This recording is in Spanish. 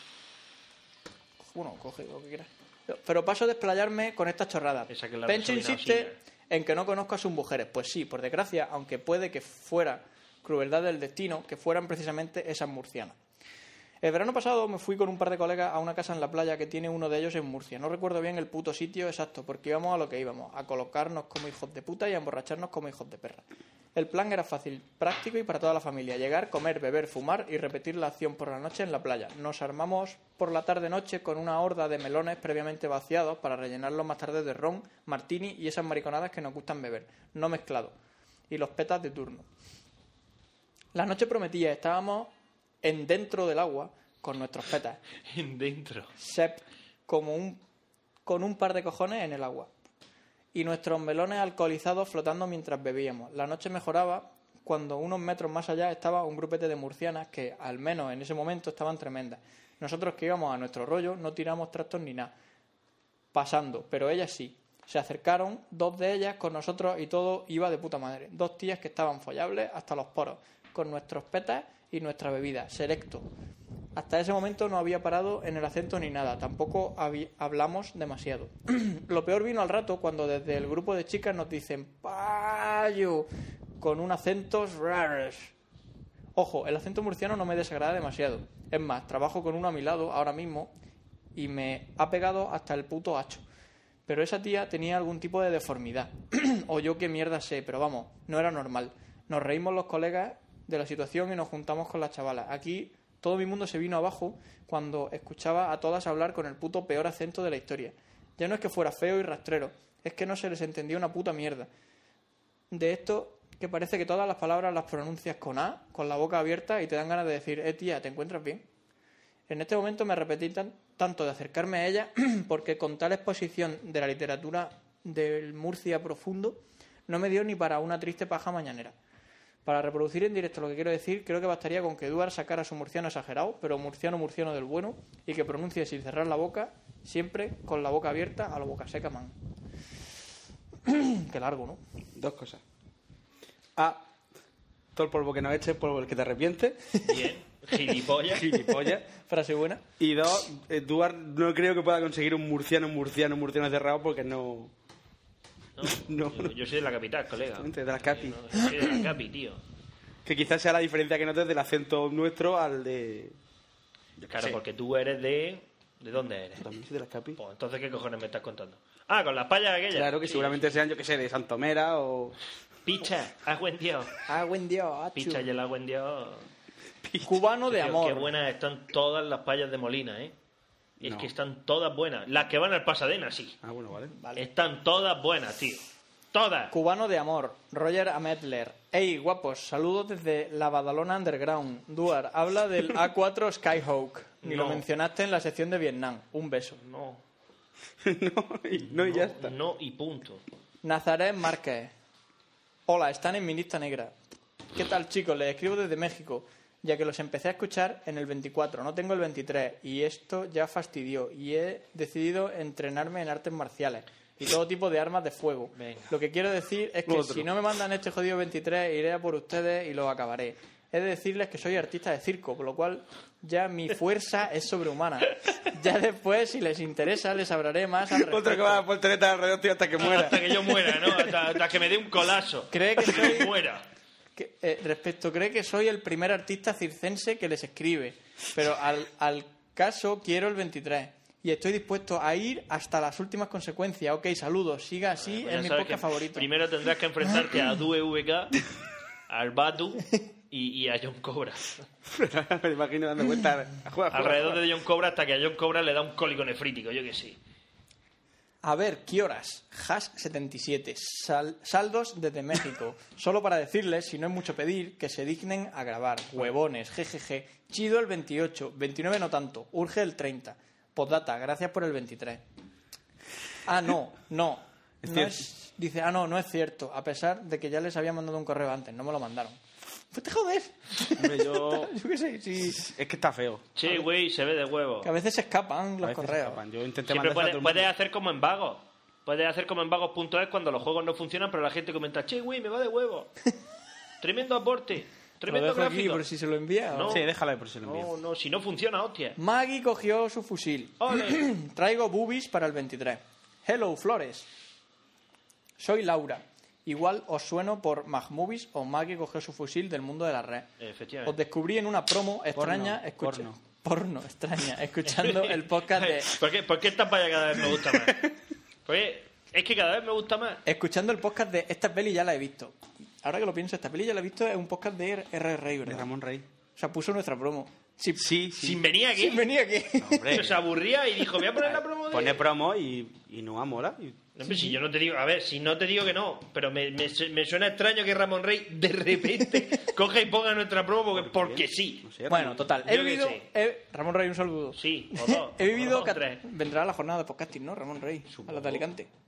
Bueno, coge lo que quieras. Pero paso de explayarme con estas chorradas. Esa que la Pencho resolví, no, insiste sí, en que no conozco a sus mujeres. Pues sí, por desgracia, aunque puede que fuera crueldad del destino, que fueran precisamente esas murcianas. El verano pasado me fui con un par de colegas a una casa en la playa que tiene uno de ellos en Murcia. No recuerdo bien el puto sitio exacto, porque íbamos a lo que íbamos, a colocarnos como hijos de puta y a emborracharnos como hijos de perra. El plan era fácil, práctico y para toda la familia. Llegar, comer, beber, fumar y repetir la acción por la noche en la playa. Nos armamos por la tarde-noche con una horda de melones previamente vaciados para rellenarlos más tarde de ron, martini y esas mariconadas que nos gustan beber, no mezclado. Y los petas de turno. La noche prometía, estábamos en dentro del agua con nuestros petas. En dentro. Sep como un con un par de cojones en el agua. Y nuestros melones alcoholizados flotando mientras bebíamos. La noche mejoraba cuando unos metros más allá estaba un grupete de murcianas que, al menos en ese momento, estaban tremendas. Nosotros que íbamos a nuestro rollo no tiramos trastos ni nada, pasando, pero ellas sí. Se acercaron dos de ellas con nosotros y todo iba de puta madre. Dos tías que estaban follables hasta los poros, con nuestros petas y nuestra bebida, selecto. Hasta ese momento no había parado en el acento ni nada, tampoco habi- hablamos demasiado. Lo peor vino al rato cuando desde el grupo de chicas nos dicen payo con un acentos raros. Ojo, el acento murciano no me desagrada demasiado. Es más, trabajo con uno a mi lado ahora mismo y me ha pegado hasta el puto hacho. Pero esa tía tenía algún tipo de deformidad. o yo qué mierda sé, pero vamos, no era normal. Nos reímos los colegas de la situación y nos juntamos con las chavalas. Aquí todo mi mundo se vino abajo cuando escuchaba a todas hablar con el puto peor acento de la historia. Ya no es que fuera feo y rastrero, es que no se les entendía una puta mierda de esto que parece que todas las palabras las pronuncias con A, con la boca abierta y te dan ganas de decir, eh tía, ¿te encuentras bien? En este momento me arrepentí tan- tanto de acercarme a ella porque con tal exposición de la literatura del Murcia profundo no me dio ni para una triste paja mañanera. Para reproducir en directo lo que quiero decir, creo que bastaría con que Eduard sacara su murciano exagerado, pero murciano murciano del bueno, y que pronuncie sin cerrar la boca, siempre con la boca abierta a la boca seca, man. Qué largo, ¿no? Dos cosas. A. Todo el polvo que no eches, polvo el que te arrepientes. Bien. Gilipollas. Gilipollas. Frase buena. Y dos, Eduard no creo que pueda conseguir un murciano, murciano, murciano cerrado porque no. No, Yo, no. yo soy de la capital, colega. De la Capi. No, yo soy de la capi, tío. Que quizás sea la diferencia que notes del acento nuestro al de. Claro, porque tú eres de... ¿De dónde eres? También soy de las Capi. Pues entonces, ¿qué cojones me estás contando? Ah, con las payas aquellas. Claro que seguramente sean, yo que sé, de Santomera o. Picha, has buen dios. Ah, buen día, achu. Picha y el agua en dios. Cubano de Tío, Qué amor. buenas están todas las payas de Molina, ¿eh? Es No. que están todas buenas. Las que van al Pasadena, sí. Ah, bueno, vale. Están todas buenas, tío. Todas. Cubano de amor. Roger Ametler. Hey, guapos, saludos desde la Badalona Underground. Duar, habla del A4 Skyhawk. Ni lo No. mencionaste en la sección de Vietnam. Un beso. No, no, y, no, y ya está. no y punto. Nazaret Márquez. Hola, están en mi lista negra. ¿Qué tal, chicos? Les escribo desde México, ya que los empecé a escuchar en el 24, no tengo el 23, y esto ya fastidió, y he decidido entrenarme en artes marciales y todo tipo de armas de fuego. Venga. Lo que quiero decir es que Otro. si no me mandan este jodido 23, iré a por ustedes y los acabaré. He de decirles que soy artista de circo, por lo cual ya mi fuerza es sobrehumana. Ya después, si les interesa, les hablaré más al respecto. Otro que va a la voltereta de la radio, tío, hasta que muera. Hasta que yo muera, ¿no? Hasta, hasta que me dé un colazo. ¿Cree que Hasta soy- muera. Que, eh, respecto, cree que soy el primer artista circense que les escribe, pero al, al caso quiero el 23 y estoy dispuesto a ir hasta las últimas consecuencias. Ok, saludos, siga así, Bueno, es mi Pues sabes podcast que favorito. Primero tendrás que enfrentarte a Due VK, al Batu y, y a John Cobra. Me imagino dando vueltas. a- a jugar, a jugar, a Alrededor jugar. de John Cobra hasta que a John Cobra le da un cólico nefrítico, yo que sí. A ver, ¿qué horas? Hash 77, sal- saldos desde México. Solo para decirles, si no es mucho pedir, que se dignen a grabar. Huevones, jejeje. Chido el 28, 29 no tanto, urge el 30. Postdata, gracias por el 23. Ah, no, no. Es No cierto. es- dice, ah, no, no es cierto, a pesar de que ya les había mandado un correo antes, no me lo mandaron. Pues te jodes. Hombre, yo- Yo qué sé, sí. Es que está feo. Che, güey, se ve de huevo. Que a veces se escapan A los veces correos. escapan. Yo intenté Siempre mandárselo a puedes, todo el puedes mundo. hacer como en vagos. Puedes hacer como en vagos.es cuando los juegos no funcionan, pero la gente comenta, che, güey, me va de huevo. Tremendo aporte. Lo Tremendo dejo gráfico. aquí por si se lo envía. No. Oh, Sí, déjala por si lo envío. No, no, si no funciona, hostia. Maggie cogió su fusil. Ole. Traigo boobies para el 23. Hello, Flores. Soy Laura. Igual os sueno por Magmovies o Maggie cogió su fusil del mundo de la red. Efectivamente. Os descubrí en una promo Porno, extraña. escucha- porno. porno extraña escuchando el podcast de ¿Por qué, ¿Por qué esta paya cada vez me gusta más? Porque es que cada vez me gusta más. escuchando el podcast de esta peli ya la he visto. Ahora que lo pienso, esta peli ya la he visto es un podcast de R. Rey, De ¿verdad? Ramón Rey. O sea, puso nuestra promo. Sí, Sí, sí. Sin venir aquí. sí, venía aquí. Hombre. Se aburría y dijo, voy a poner la promo de... Pone promo y, y no mola. Y- No, hombre, si yo no te digo, a ver, si no te digo que no, pero me, me su- me suena extraño que Ramón Rey de repente coja y ponga nuestra promo porque, Pues porque sí. no sé, Bueno, total. Yo He qué vivido. sé. he- Ramón Rey, un saludo. Sí, o dos, he vivido. o dos, ca- tres. Vendrá a la jornada de podcasting, ¿no? Ramón Rey. A la de Alicante.